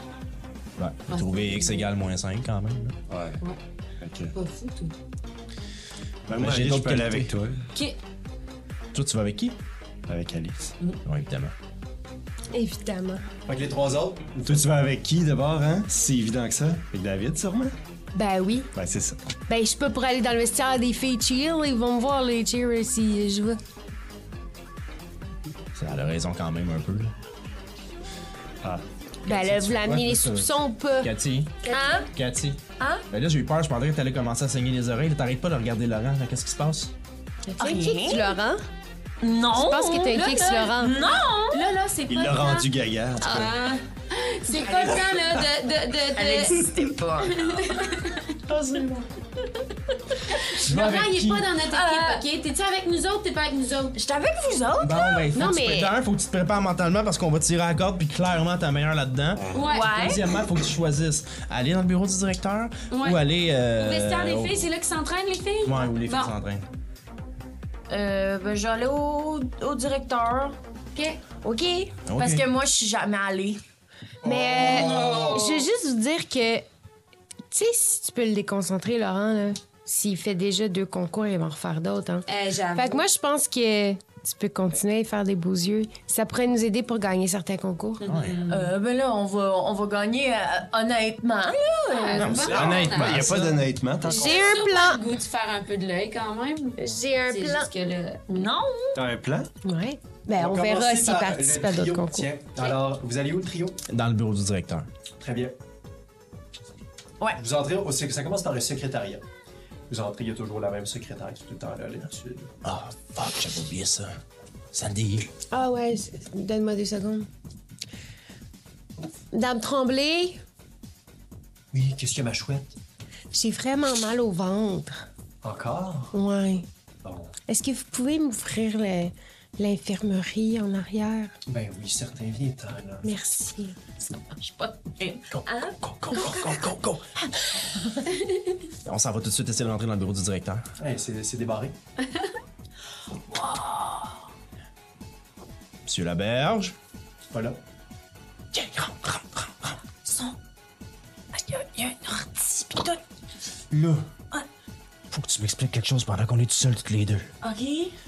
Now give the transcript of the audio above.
Ouais, trouver x égale moins 5 quand même. là. Ouais. Ok. Pas fou, toi. Ben, moi, j'ai j'ai d'autres d'autres aller avec qualités. toi, Ok. Toi, tu vas avec qui? avec Alice. Oui, évidemment. Oh. Évidemment. Fait que les trois autres, Toi, tu vas avec qui d'abord, hein? C'est évident que ça. Avec David, sûrement? Ben oui. Ben, c'est ça. Ben, je suis pas pour aller dans le vestiaire des filles cheer. Ils vont me voir les cheer si je vais. Ça elle a raison quand même un peu. là. Ah. Ben là, vous l'amenez les soupçons ou pas? Cathy, Hein? Cathy. Hein? Ben là, j'ai eu peur, je pensais que t'allais commencer à saigner les oreilles. Là, T'arrêtes pas de regarder Laurent. Là, Qu'est-ce qui se passe? T'as un kick, Laurent? Non! Je pense que t'as un kick, Laurent. Non! Là, là, c'est pas Il l'a le temps. rendu gaillard. Ah. C'est pas le temps, là, de... de, Elle de, de... n'existait pas. Laurent, il est qui? pas dans notre équipe, OK? T'es-tu avec nous autres? T'es pas avec nous autres? J'étais avec vous autres! Bon, ben, faut Non, que tu mais- te- d'un, faut que tu te prépares mentalement parce qu'on va tirer à la corde, puis clairement, t'es meilleur là-dedans. Ouais. Deuxièmement, faut que tu choisisses aller dans le bureau du directeur Ouais. ou aller. euh, Au vestiaire des au- filles, c'est là qu'ils s'entraînent, les filles? Ouais, ou les filles Bon. s'entraînent. Euh, ben, j'allais au, au directeur. OK. OK? Parce que moi, je suis jamais allée. Mais euh, je veux juste vous dire que, tu sais, si tu peux le déconcentrer, Laurent, là, s'il fait déjà deux concours, il va en refaire d'autres. Hein. Euh, j'avoue. Fait que moi, je pense que tu peux continuer à faire des beaux yeux. Ça pourrait nous aider pour gagner certains concours. Euh, ben là, on va, on va gagner euh, honnêtement, euh, là. Non, mais c'est- Ben, honnêtement, il n'y a pas d'honnêtement. tant qu'on- J'ai un Sûrement plan. le goût de faire un peu de l'œil quand même. J'ai un C'est plan. juste que là... Non! T'as un plan? Ouais. Ben, on, va verra commencer s'il par participe le à d'autres trio. concours. Tiens, alors, vous allez où le trio? Dans le bureau du directeur. Très bien. Ouais. Vous entrez au sec- ça commence par le secrétariat. Vous entrez, il y a toujours la même secrétaire qui est tout le temps là, là-dessus. Ah, fuck, j'avais oublié ça. Sandy. Ah ouais, c- donne-moi deux secondes. Dame Tremblay, Oui, qu'est-ce que ma chouette? j'ai vraiment mal au ventre. Encore? Ouais. Bon, Est-ce que vous pouvez m'ouvrir le- l'infirmerie en arrière? ben oui, certains viennent, hein, là. Merci. Go, go, go, go, go, go, go. On s'en va tout de suite essayer de rentrer dans le bureau du directeur. Hey, c'est c'est débarré. Monsieur Laberge. C'est pas là. Tiens, rentre, rentre, rentre, rentre. Il y a- il y, a une ortie, pis tout. Là. Faut que tu m'expliques quelque chose pendant qu'on est tout seuls toutes les deux. OK?